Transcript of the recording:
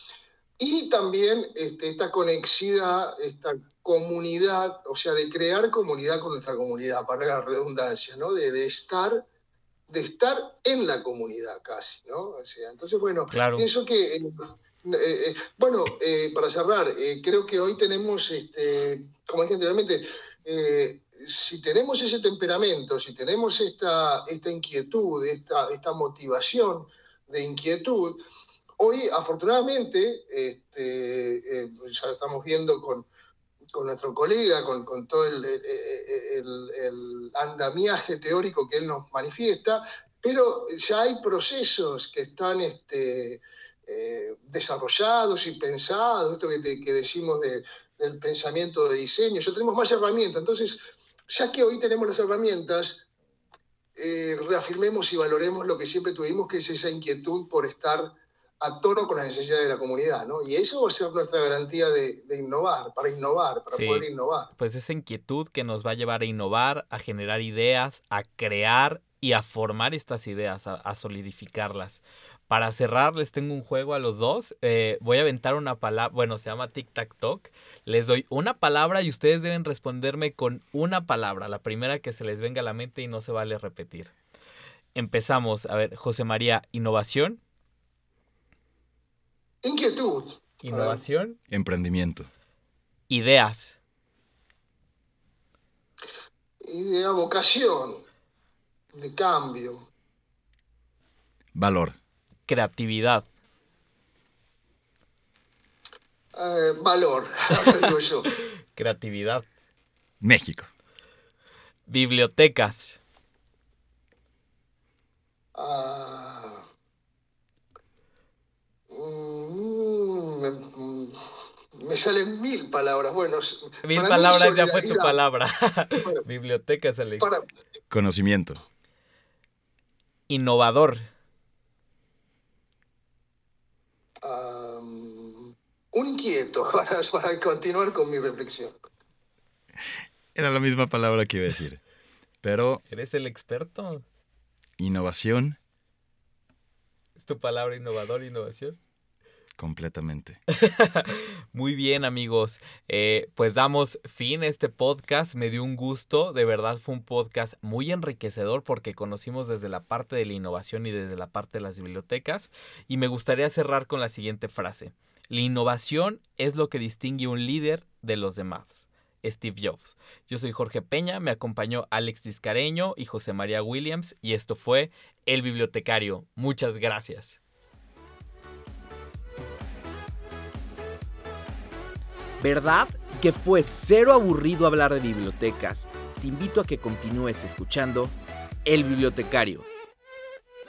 Y también este, esta conexidad, esta comunidad, o sea, de crear comunidad con nuestra comunidad, para la redundancia, ¿no? De, estar de estar en la comunidad casi, ¿no? O sea, entonces, bueno, pienso que, eh, eh, bueno, eh, para cerrar, creo que hoy tenemos, este, como dije anteriormente, si tenemos ese temperamento, si tenemos esta, esta inquietud, esta, esta motivación de inquietud, Hoy, afortunadamente, este, eh, ya estamos viendo con, nuestro colega, con, todo el, andamiaje teórico que él nos manifiesta, pero ya hay procesos que están este, eh, desarrollados y pensados, esto que, decimos de, del pensamiento de diseño, ya tenemos más herramientas. Entonces, ya que hoy tenemos las herramientas, eh, reafirmemos y valoremos lo que siempre tuvimos, que es esa inquietud por estar a tono con las necesidades de la comunidad, ¿no? Y eso va a ser nuestra garantía de, innovar, para innovar, para poder innovar. Pues esa inquietud que nos va a llevar a innovar, a generar ideas, a crear y a formar estas ideas, a, solidificarlas. Para cerrar, les tengo un juego a los dos. Eh, voy a aventar una palabra, bueno, se llama Tic Tac Talk. Les doy una palabra y ustedes deben responderme con una palabra, la primera que se les venga a la mente y no se vale repetir. Empezamos. A ver, José María, innovación. Inquietud. Innovación. Emprendimiento. Ideas. Idea, vocación. De cambio. Valor. Creatividad. Eh, valor, digo yo. Creatividad. México. Bibliotecas. Ah, me salen mil palabras. Bueno, mil palabras ya fue tu palabra. Bibliotecas, Alex. Conocimiento. Innovador. un inquieto para, para continuar con mi reflexión. Era la misma palabra que iba a decir. Pero. Eres el experto. Innovación. ¿Es tu palabra innovador, innovación? Completamente. Muy bien amigos, eh, pues damos fin a este podcast, me dio un gusto, de verdad fue un podcast muy enriquecedor porque conocimos desde la parte de la innovación y desde la parte de las bibliotecas y me gustaría cerrar con la siguiente frase, la innovación es lo que distingue un líder de los demás. Steve Jobs. Yo soy Jorge Peña, me acompañó Alex Discareño y José María Williams y esto fue El Bibliotecario. Muchas gracias. ¿Verdad que fue cero aburrido hablar de bibliotecas? Te invito a que continúes escuchando El Bibliotecario.